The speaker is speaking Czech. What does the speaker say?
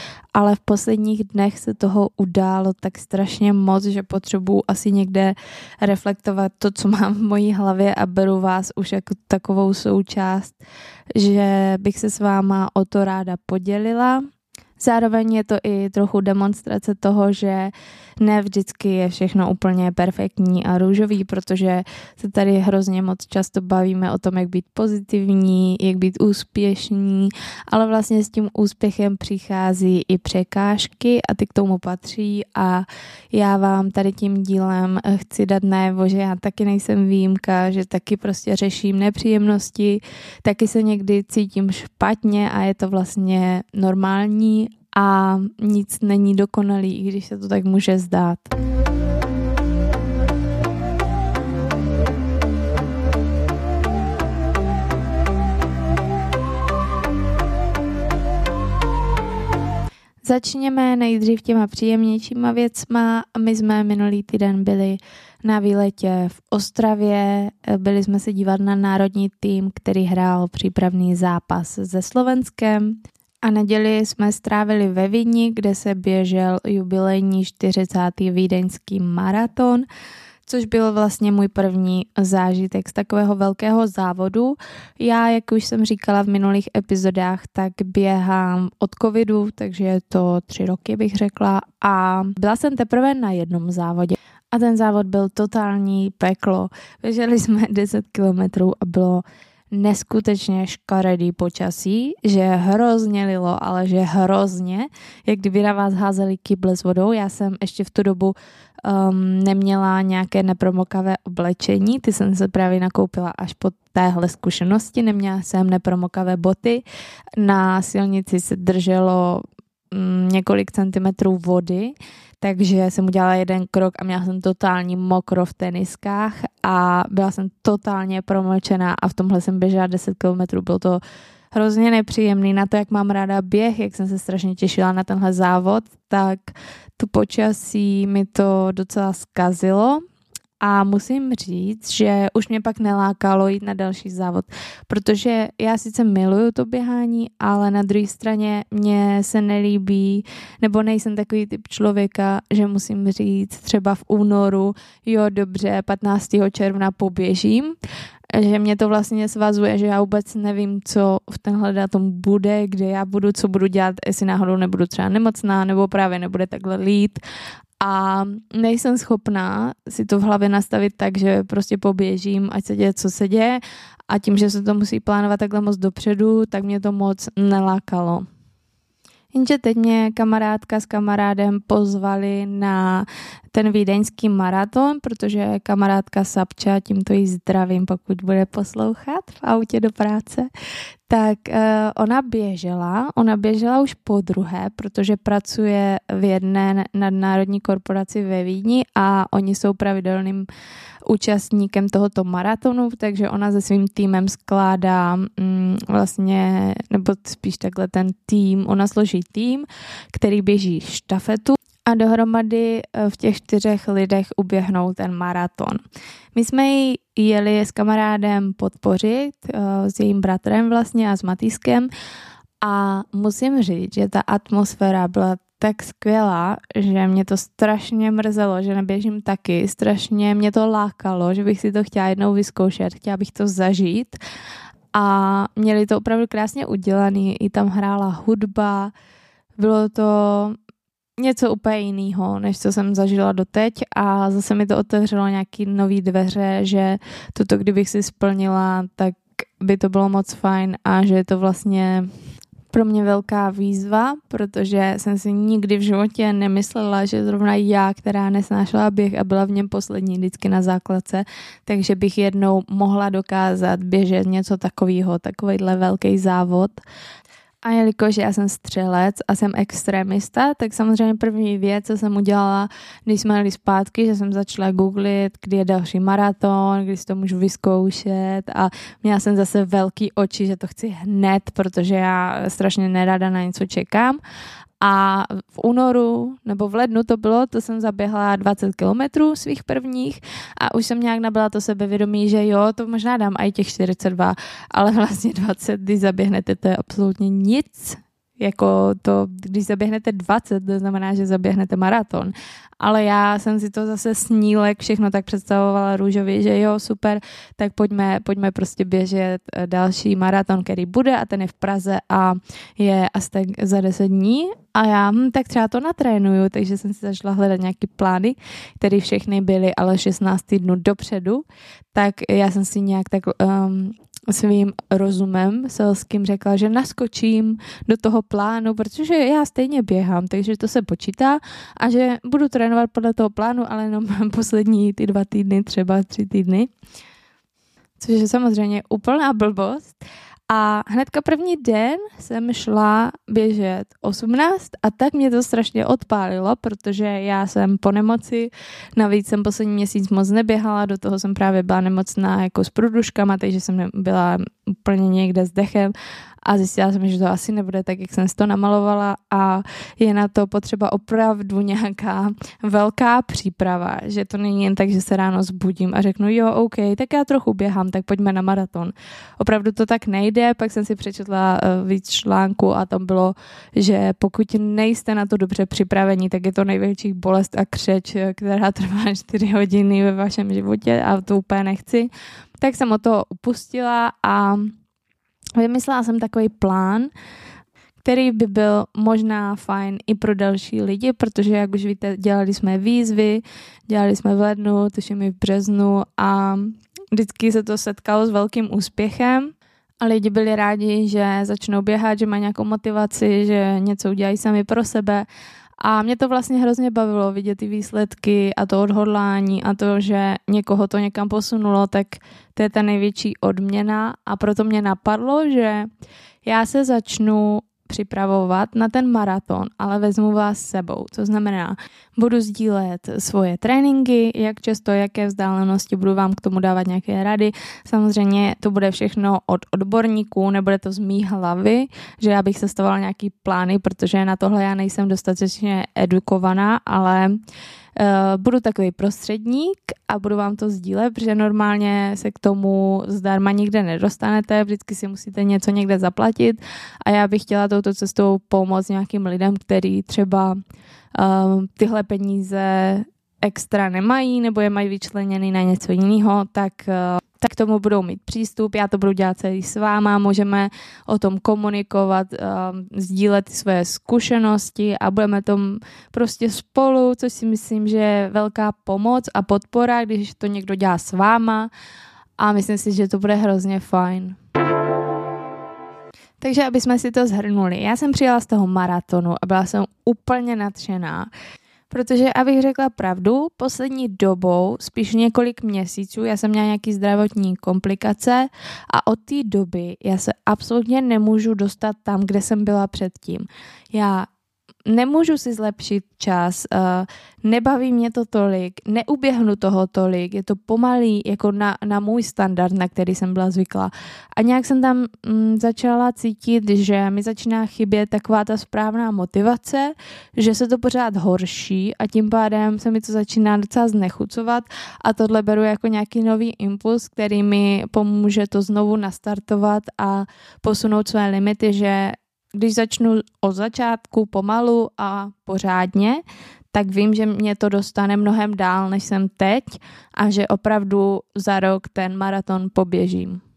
ale v posledních dnech se toho událo tak strašně moc, že potřebuji asi někde reflektovat to, co mám v mojí hlavě a beru vás už jako takovou součást, že bych se s váma o to ráda podělila. Zároveň je to i trochu demonstrace toho, že ne vždycky je všechno úplně perfektní a růžový, protože se tady hrozně moc často bavíme o tom, jak být pozitivní, jak být úspěšní, ale vlastně s tím úspěchem přichází i překážky a ty k tomu patří a já vám tady tím dílem chci dát najevo, že já taky nejsem výjimka, že taky prostě řeším nepříjemnosti, taky se někdy cítím špatně a je to vlastně normální a nic není dokonalý, i když se to tak může zdát. Začněme nejdřív těma příjemnějšíma věcma. My jsme minulý týden byli na výletě v Ostravě, byli jsme se dívat na národní tým, který hrál přípravný zápas se Slovenskem. A neděli jsme strávili ve Vídni, kde se běžel jubilejní 40. vídeňský maraton, což byl vlastně můj první zážitek z takového velkého závodu. Já, jak už jsem říkala v minulých epizodách, tak běhám od covidu, takže je to tři roky, bych řekla. A byla jsem teprve na jednom závodě. A ten závod byl totální peklo. Běželi jsme 10 kilometrů a bylo neskutečně škaredý počasí, že hrozně lilo, ale že hrozně, jak kdyby na vás házeli kyble s vodou. Já jsem ještě v tu dobu um, neměla nějaké nepromokavé oblečení, ty jsem se právě nakoupila až po téhle zkušenosti, neměla jsem nepromokavé boty, na silnici se drželo um, několik centimetrů vody, takže jsem udělala jeden krok a měla jsem totální mokro v teniskách a byla jsem totálně promočená a v tomhle jsem běžela 10 km, bylo to hrozně nepříjemný. Na to, jak mám ráda běh, jak jsem se strašně těšila na tenhle závod, tak tu počasí mi to docela zkazilo a musím říct, že už mě pak nelákalo jít na další závod, protože já sice miluju to běhání, ale na druhé straně mě se nelíbí, nebo nejsem takový typ člověka, že musím říct třeba v únoru, jo dobře, 15. června poběžím, že mě to vlastně svazuje, že já vůbec nevím, co v tenhle datum bude, kde já budu, co budu dělat, jestli náhodou nebudu třeba nemocná, nebo právě nebude takhle lít a nejsem schopná si to v hlavě nastavit tak, že prostě poběžím, ať se děje, co se děje a tím, že se to musí plánovat takhle moc dopředu, tak mě to moc nelákalo. Jenže teď mě kamarádka s kamarádem pozvali na ten vídeňský maraton, protože kamarádka Sapča, tímto jí zdravím, pokud bude poslouchat v autě do práce, tak uh, ona běžela, ona běžela už po druhé, protože pracuje v jedné nadnárodní korporaci ve Vídni a oni jsou pravidelným účastníkem tohoto maratonu, takže ona se svým týmem skládá mm, vlastně, nebo spíš takhle ten tým, ona složí tým, který běží štafetu a dohromady eh, v těch čtyřech lidech uběhnou ten maraton. My jsme ji jeli s kamarádem podpořit, eh, s jejím bratrem vlastně a s Matýskem a musím říct, že ta atmosféra byla tak skvělá, že mě to strašně mrzelo, že neběžím taky, strašně mě to lákalo, že bych si to chtěla jednou vyzkoušet, chtěla bych to zažít. A měli to opravdu krásně udělaný, i tam hrála hudba, bylo to něco úplně jiného, než co jsem zažila doteď a zase mi to otevřelo nějaký nový dveře, že toto kdybych si splnila, tak by to bylo moc fajn a že je to vlastně pro mě velká výzva, protože jsem si nikdy v životě nemyslela, že zrovna já, která nesnášela běh a byla v něm poslední vždycky na základce, takže bych jednou mohla dokázat běžet něco takového, takovýhle velký závod. A jelikož já jsem střelec a jsem extremista, tak samozřejmě první věc, co jsem udělala, když jsme jeli zpátky, že jsem začala googlit, kdy je další maraton, kdy si to můžu vyzkoušet a měla jsem zase velký oči, že to chci hned, protože já strašně nerada na něco čekám a v únoru nebo v lednu to bylo, to jsem zaběhla 20 kilometrů svých prvních a už jsem nějak nabila to sebevědomí, že jo, to možná dám i těch 42, ale vlastně 20, když zaběhnete, to je absolutně nic, jako to, když zaběhnete 20, to znamená, že zaběhnete maraton. Ale já jsem si to zase snílek všechno tak představovala růžově, že jo, super, tak pojďme, pojďme prostě běžet eh, další maraton, který bude a ten je v Praze a je asi tak za 10 dní a já hm, tak třeba to natrénuju, takže jsem si začala hledat nějaký plány, které všechny byly ale 16 dnů dopředu, tak já jsem si nějak tak um, svým rozumem selským řekla, že naskočím do toho plánu, protože já stejně běhám, takže to se počítá a že budu trénovat podle toho plánu, ale jenom poslední ty dva týdny, třeba tři týdny. Což je samozřejmě úplná blbost, a hnedka první den jsem šla běžet 18 a tak mě to strašně odpálilo, protože já jsem po nemoci, navíc jsem poslední měsíc moc neběhala, do toho jsem právě byla nemocná jako s průduškama, takže jsem byla úplně někde s dechem a zjistila jsem, že to asi nebude tak, jak jsem si to namalovala a je na to potřeba opravdu nějaká velká příprava, že to není jen tak, že se ráno zbudím a řeknu, jo, OK, tak já trochu běhám, tak pojďme na maraton. Opravdu to tak nejde, pak jsem si přečetla eh, víc článku a tam bylo, že pokud nejste na to dobře připravení, tak je to největší bolest a křeč, eh, která trvá 4 hodiny ve vašem životě a to úplně nechci. Tak jsem o to upustila a Vymyslela jsem takový plán, který by byl možná fajn i pro další lidi, protože, jak už víte, dělali jsme výzvy, dělali jsme v lednu, tuším i v březnu a vždycky se to setkalo s velkým úspěchem. A lidi byli rádi, že začnou běhat, že mají nějakou motivaci, že něco udělají sami pro sebe a mě to vlastně hrozně bavilo vidět ty výsledky a to odhodlání a to, že někoho to někam posunulo, tak to je ta největší odměna. A proto mě napadlo, že já se začnu připravovat na ten maraton, ale vezmu vás sebou. To znamená, budu sdílet svoje tréninky, jak často, jaké vzdálenosti, budu vám k tomu dávat nějaké rady. Samozřejmě to bude všechno od odborníků, nebude to z mý hlavy, že já bych sestavovala nějaký plány, protože na tohle já nejsem dostatečně edukovaná, ale budu takový prostředník a budu vám to sdílet, protože normálně se k tomu zdarma nikde nedostanete, vždycky si musíte něco někde zaplatit a já bych chtěla touto cestou pomoct nějakým lidem, který třeba uh, tyhle peníze extra nemají nebo je mají vyčleněny na něco jiného, tak uh, tak tomu budou mít přístup, já to budu dělat celý s váma, můžeme o tom komunikovat, um, sdílet své zkušenosti a budeme tom prostě spolu, což si myslím, že je velká pomoc a podpora, když to někdo dělá s váma a myslím si, že to bude hrozně fajn. Takže aby jsme si to zhrnuli, já jsem přijela z toho maratonu a byla jsem úplně nadšená. Protože, abych řekla pravdu, poslední dobou, spíš několik měsíců, já jsem měla nějaký zdravotní komplikace a od té doby já se absolutně nemůžu dostat tam, kde jsem byla předtím. Já nemůžu si zlepšit čas, uh, nebaví mě to tolik, neuběhnu toho tolik, je to pomalý jako na, na můj standard, na který jsem byla zvyklá. A nějak jsem tam mm, začala cítit, že mi začíná chybět taková ta správná motivace, že se to pořád horší a tím pádem se mi to začíná docela znechucovat a tohle beru jako nějaký nový impuls, který mi pomůže to znovu nastartovat a posunout své limity, že když začnu od začátku pomalu a pořádně, tak vím, že mě to dostane mnohem dál, než jsem teď a že opravdu za rok ten maraton poběžím.